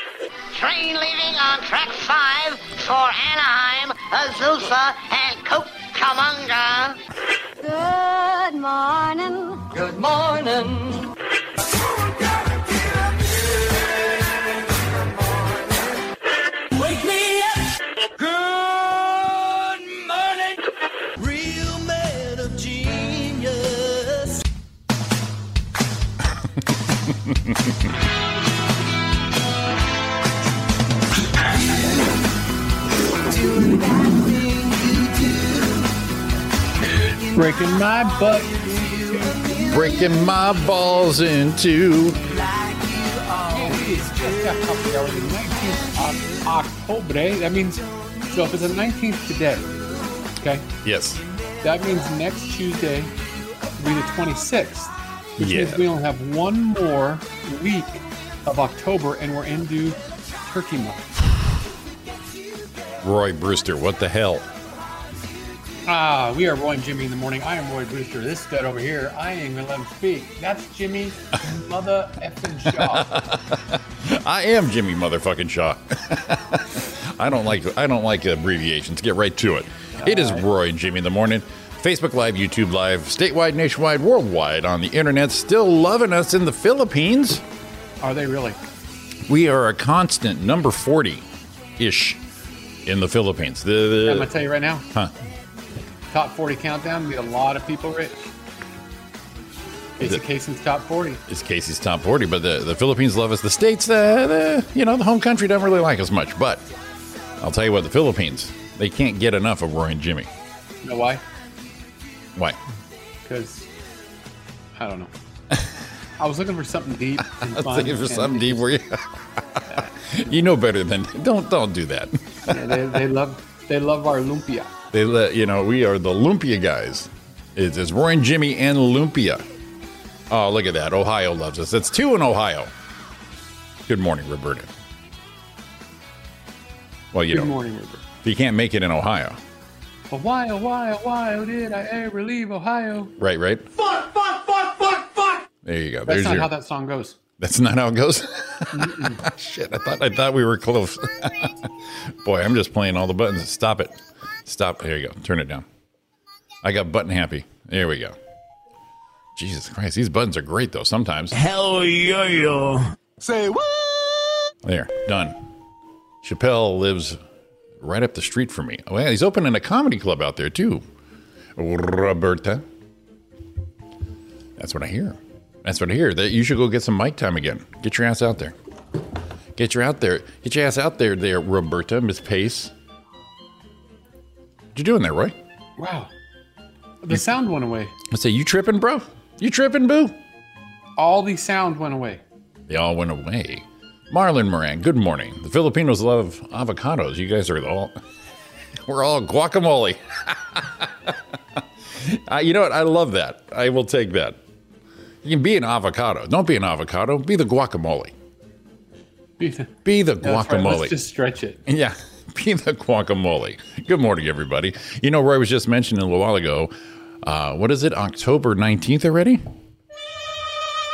Train leaving on track five for Anaheim, Azusa, and Cucamonga. Good morning. Good morning. Wake me up. Good morning. Real man of genius. Breaking my butt. Breaking my balls in two. October. That means so if it's the 19th today, okay, Yes. that means next Tuesday will be the 26th, which Yeah. means we only have one more week of October, and we're into Turkey month. Roy Brewster, what the hell? Ah, we are Roy and Jimmy in the morning. I am Roy Brewster. This stud over here, I ain't gonna let him speak. That's Jimmy, mother effing Shaw. I am Jimmy motherfucking Shaw. I don't like I don't like abbreviations. Get right to it. It is Roy and Jimmy in the morning. Facebook Live, YouTube Live, statewide, nationwide, worldwide on the internet. Still loving us in the Philippines. Are they really? We are a constant number 40 ish in the Philippines. The- the- I'm gonna tell you right now. Huh. Top 40 countdown made a lot of people rich. Casey The- Kasem's top 40. It's Casey's top 40, but the, the Philippines love us. The states, uh, the, you know, the home country don't really like us much. But I'll tell you what, the Philippines, they can't get enough of Roy and Jimmy. You know why? Why? because I don't know. I was looking for something deep. And I was fun, thinking for and something deep where you, you know better than don't don't do that. They, they, they love they love our lumpia. They let you know we are the Lumpia guys. It's, it's Roy and Jimmy and Lumpia. Oh, look at that! Ohio loves us. That's two in Ohio. Good morning, Roberta. Well, you Good know, morning, River. if you can't make it in Ohio, But why, oh why, oh why, oh did I ever leave Ohio? Right, right. Fuck, fuck, fuck, fuck, fuck. There you go. That's There's not your. how that song goes. that's not how it goes. Shit, I thought I thought we were close. Boy, I'm just playing all the buttons. Stop it. Stop. There you go. Turn it down. I got button happy. There we go. Jesus Christ, these buttons are great though. Sometimes Hell yo yo. there, done. Chappelle lives right up the street from me. Oh yeah, he's opening a comedy club out there too. Roberta. That's what I hear. That's what I hear. That you should go get some mic time again. Get your ass out there. Get your out there. Get your ass out there, there, Roberta, Miss Pace. What you doing there, Roy? Wow, the sound went away. I say, you tripping, bro? You tripping, boo? All the sound went away. They all went away. Marlon Moran, good morning. The Filipinos love avocados. You guys are all, we're all guacamole. Uh, you know what? I love that. I will take that. You can be an avocado. Don't be an avocado. Be the guacamole. That's Be the right, guacamole. Let's just stretch it. Yeah, be the guacamole. Good morning, everybody. You know, Roy was just mentioning a little while ago. Uh, what is it? October nineteenth already?